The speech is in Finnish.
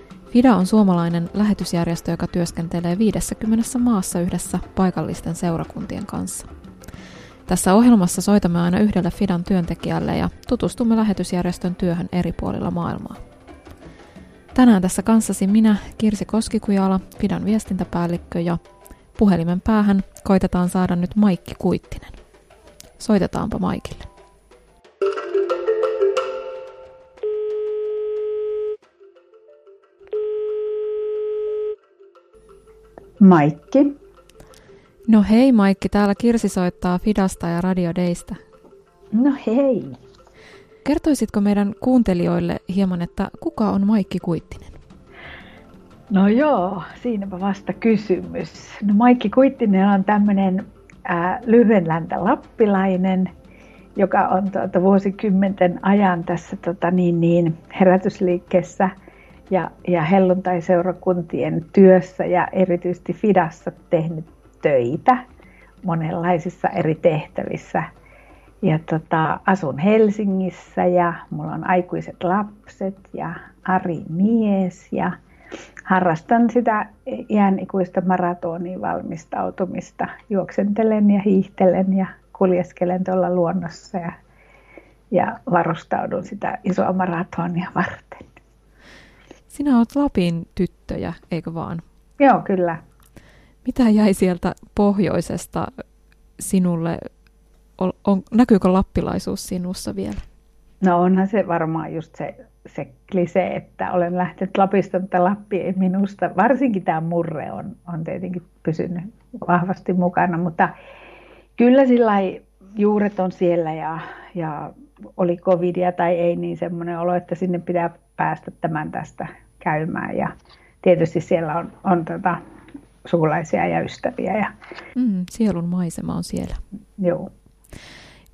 FIDA on suomalainen lähetysjärjestö, joka työskentelee 50 maassa yhdessä paikallisten seurakuntien kanssa. Tässä ohjelmassa soitamme aina yhdelle FIDAn työntekijälle ja tutustumme lähetysjärjestön työhön eri puolilla maailmaa. Tänään tässä kanssasi minä, Kirsi Koskikujala, FIDAn viestintäpäällikkö ja puhelimen päähän koitetaan saada nyt Maikki Kuittinen. Soitetaanpa Maikille. Maikki. No hei Maikki, täällä Kirsi soittaa Fidasta ja Radio Daystä. No hei. Kertoisitko meidän kuuntelijoille hieman, että kuka on Maikki Kuittinen? No joo, siinäpä vasta kysymys. No Maikki Kuittinen on tämmöinen äh, lyhyenläntä lappilainen, joka on tuota, vuosikymmenten ajan tässä tota, niin, niin, herätysliikkeessä ja, ja helluntai-seurakuntien työssä ja erityisesti Fidassa tehnyt töitä monenlaisissa eri tehtävissä. Ja tota, asun Helsingissä ja mulla on aikuiset lapset ja Ari mies ja harrastan sitä iän ikuista maratoniin valmistautumista. Juoksentelen ja hiihtelen ja kuljeskelen tuolla luonnossa ja, ja varustaudun sitä isoa maratonia varten. Sinä olet Lapin tyttöjä, eikö vaan? Joo, kyllä. Mitä jäi sieltä pohjoisesta sinulle? On, on, näkyykö lappilaisuus sinussa vielä? No onhan se varmaan just se, se klise, että olen lähtenyt Lapista, mutta Lappi ei minusta. Varsinkin tämä murre on, on tietenkin pysynyt vahvasti mukana, mutta kyllä sillä juuret on siellä ja, ja oli covidia tai ei, niin semmoinen olo, että sinne pitää päästä tämän tästä käymään. Ja tietysti siellä on, on tota, sukulaisia ja ystäviä. Ja... Mm, sielun maisema on siellä. Joo.